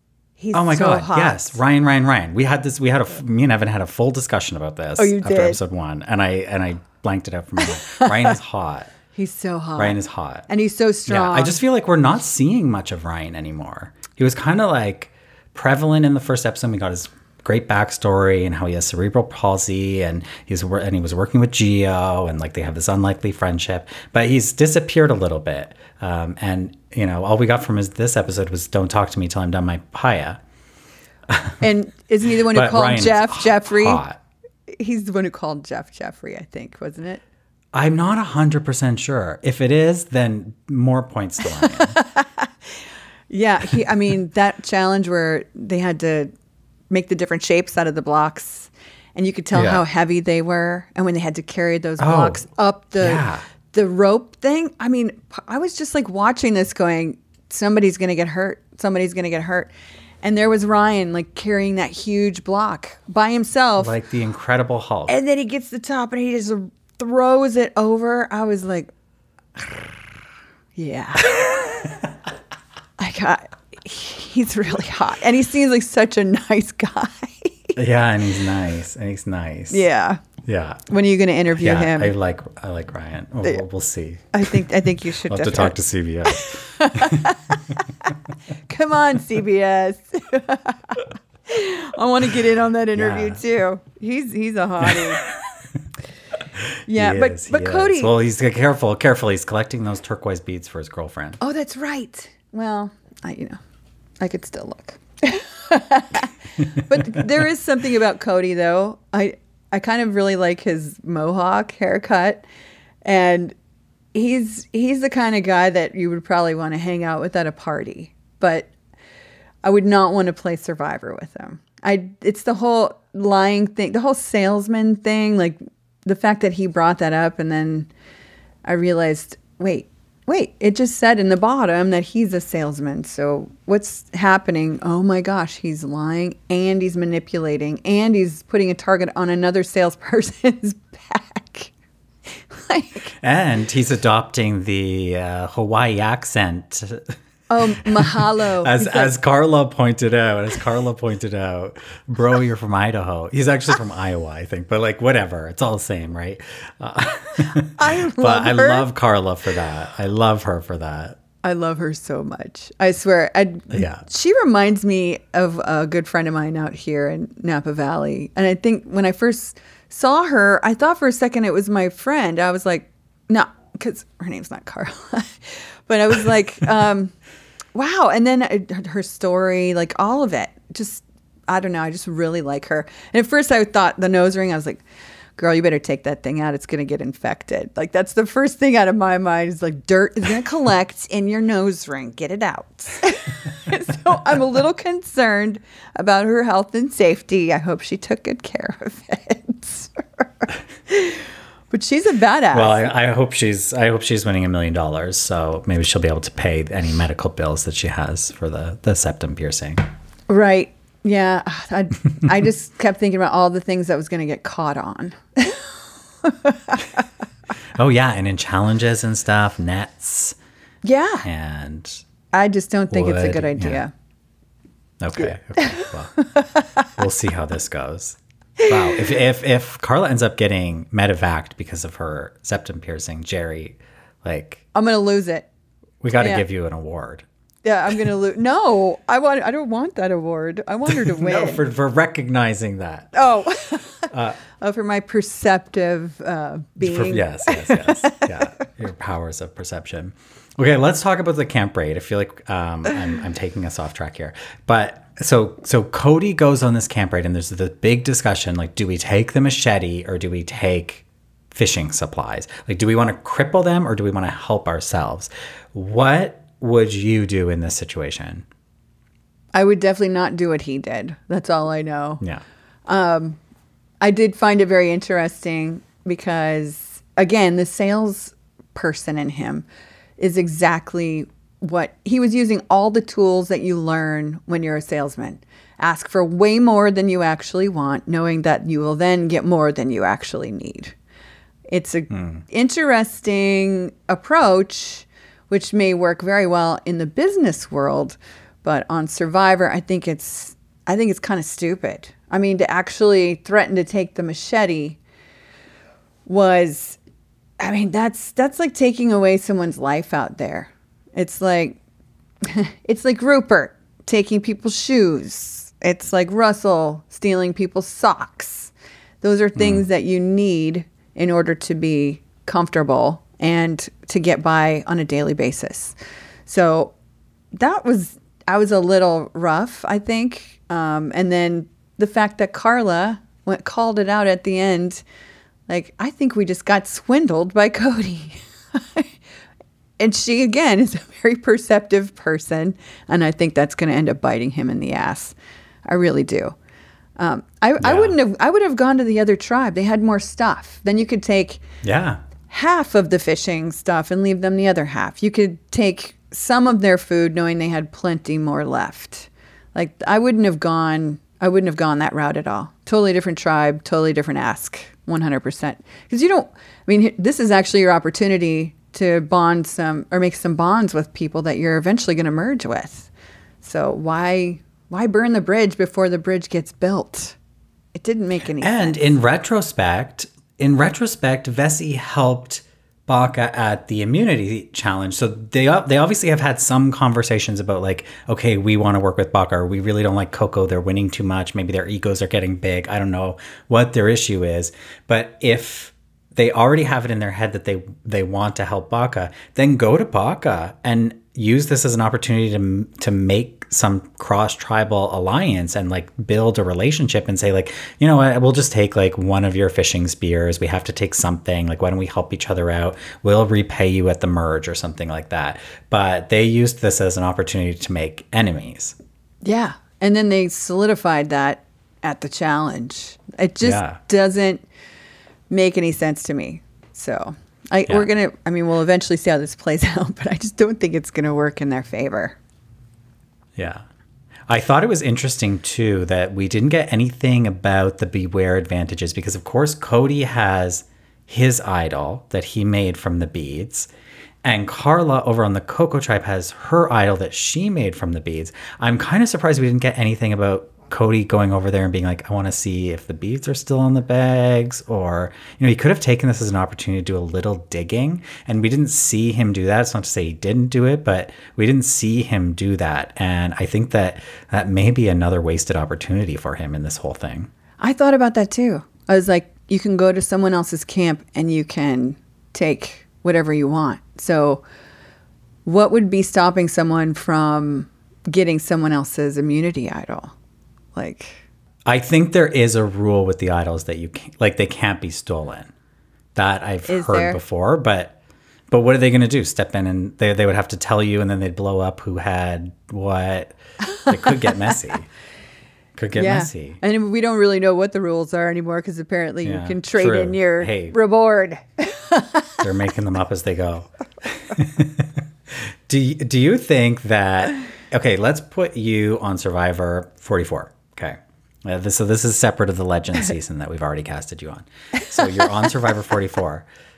He's Oh my so god! hot. Yes, Ryan, Ryan, Ryan. We had this. We had a Me and Evan had a full discussion about this. Oh, you after did? episode one, and I and I blanked it out from my mind. Ryan is hot. He's so hot. Ryan is hot. and he's so strong. yeah. I just feel like we're not seeing much of Ryan anymore. He was kind of like prevalent in the first episode. We got his great backstory and how he has cerebral palsy, and he's and he was working with Geo, and like they have this unlikely friendship. But he's disappeared a little bit. Um, and you know, all we got from his this episode was "Don't talk to me till I'm done my papaya." and isn't he the one who called Ryan's Jeff Jeffrey? hot. He's the one who called Jeff Jeffrey, I think, wasn't it? I'm not 100% sure. If it is, then more points to Ryan. Yeah, he. I mean, that challenge where they had to make the different shapes out of the blocks, and you could tell Yeah. how heavy they were, and when they had to carry those blocks oh, up the yeah. the rope thing. I mean, I was just like watching this, going, somebody's gonna get hurt. Somebody's gonna get hurt. And there was Ryan, like carrying that huge block by himself. like the Incredible Hulk. and then he gets the top and he just throws it over. I was like, yeah. I got, he's really hot. And he seems like such a nice guy. yeah, and he's nice. And he's nice. yeah. Yeah. When are you going to interview Yeah, him? I like I like Ryan. We'll, we'll, we'll see. I think I think you should I'll have to talk to CBS. Come on, CBS. I want to get in on that interview Yeah. too. He's he's a hottie. yeah, but but. Cody. Well, he's careful. Careful. He's collecting those turquoise beads for his girlfriend. Oh, that's right. Well, I you know, I could still look. but there is something about Cody though. I I kind of really like his mohawk haircut and he's he's the kind of guy that you would probably want to hang out with at a party. But I would not want to play survivor with him. I it's the whole lying thing, the whole salesman thing, like the fact that he brought that up and then I realized, wait, wait, it just said in the bottom that he's a salesman. So what's happening? Oh my gosh, he's lying and he's manipulating and he's putting a target on another salesperson's back. like, And he's adopting the uh, Hawaii accent. oh, mahalo. As as Karla pointed out, as Karla pointed out, bro, you're from Idaho. He's actually from Iowa, I think, but like whatever, it's all the same, right? Uh, I love but I her. love Karla for that. I love her for that. I love her so much. I swear. I, Yeah. She reminds me of a good friend of mine out here in Napa Valley. And I think when I first saw her, I thought for a second it was my friend. I was like, no, because her name's not Karla. but I was like, um, wow. And then uh, I, her story, like all of it, just, I don't know. I just really like her. And at first I thought the nose ring, I was like, girl, you better take that thing out. It's going to get infected. Like that's the first thing out of my mind is like dirt is going to collect in your nose ring. Get it out. so I'm a little concerned about her health and safety. I hope she took good care of it. but she's a badass. Well, I, I hope she's I hope she's winning a million dollars, so maybe she'll be able to pay any medical bills that she has for the the septum piercing. right. Yeah. I, I just kept thinking about all the things that was going to get caught on. Oh yeah, and in challenges and stuff, nets Yeah. and I just don't think it's a Wood, good yeah. idea. okay, okay well, we'll see how this goes. Wow. If, if if Karla ends up getting medevaced because of her septum piercing, Jerri, like I'm gonna lose it. we got to Yeah. give you an award. Yeah, I'm gonna lose. No, I want. I don't want that award. I want her to win. No, for for recognizing that. oh, oh, for my perceptive uh, being. For- yes, yes, yes. yeah, your powers of perception. Okay, let's talk about the camp raid. I feel like um, I'm, I'm taking us off track here, but so so Cody goes on this camp raid, and there's the big discussion: like, do we take the machete or do we take fishing supplies? Like, do we want to cripple them or do we want to help ourselves? What would you do in this situation? I would definitely not do what he did. That's all I know. Yeah, um, I did find it very interesting because, again, the sales person in him is exactly what he was using all the tools that you learn when you're a salesman. Ask for way more than you actually want, knowing that you will then get more than you actually need. It's a hmm. interesting approach, which may work very well in the business world, but on Survivor, I think it's I think it's kind of stupid. I mean, to actually threaten to take the machete was I mean, that's that's like taking away someone's life out there. It's like it's like Rupert taking people's shoes. It's like Russell stealing people's socks. Those are things that you need in order to be comfortable and to get by on a daily basis. So that was I was a little rough, I think. Um, and then the fact that Karla went called it out at the end, like I think we just got swindled by Cody. and she again is a very perceptive person, and I think that's going to end up biting him in the ass. I really do. Um, I, I wouldn't have. I would have gone to the other tribe. They had more stuff. Then you could take yeah. half of the fishing stuff and leave them the other half. You could take some of their food knowing they had plenty more left. Like I wouldn't have gone I wouldn't have gone that route at all. Totally different tribe, totally different ask, 100%. Cuz you don't I mean this is actually your opportunity to bond some or make some bonds with people that you're eventually going to merge with. So why why burn the bridge before the bridge gets built? It didn't make any And sense. in retrospect, in retrospect, Vesi helped Baka at the immunity challenge. So they they obviously have had some conversations about like, okay, we want to work with Baka, or we really don't like Coco. They're winning too much. Maybe their egos are getting big. I don't know what their issue is. But if they already have it in their head that they they want to help Baka, then go to Baka and use this as an opportunity to to make some cross tribal alliance and like build a relationship and say like you know what we'll just take like one of your fishing spears we have to take something like why don't we help each other out we'll repay you at the merge or something like that but they used this as an opportunity to make enemies Yeah. And then they solidified that at the challenge. It just Yeah. doesn't make any sense to me. So I, Yeah. we're going to, I mean, we'll eventually see how this plays out, but I just don't think it's going to work in their favor. Yeah. I thought it was interesting too that we didn't get anything about the beware advantages because, of course, Cody has his idol that he made from the beads. And Karla over on the Coco tribe has her idol that she made from the beads. I'm kind of surprised we didn't get anything about Cody going over there and being like, I want to see if the beads are still on the bags. Or, you know, he could have taken this as an opportunity to do a little digging. And we didn't see him do that. It's not to say he didn't do it, but we didn't see him do that. And I think that that may be another wasted opportunity for him in this whole thing. I thought about that too. I was like, you can go to someone else's camp and you can take whatever you want. So, what would be stopping someone from getting someone else's immunity idol? Like, I think there is a rule with the idols that you can't, like they can't be stolen. That I've heard there? before, but but what are they going to do? Step in and they they would have to tell you, and then they'd blow up who had what. It could get messy. Could get yeah. messy. And we don't really know what the rules are anymore because apparently Yeah, you can trade in your Hey. reward. They're making them up as they go. do do you think that okay, let's put you on Survivor 44. Uh, this, so this is separate of the legend season that we've already casted you on. So you're on Survivor 44.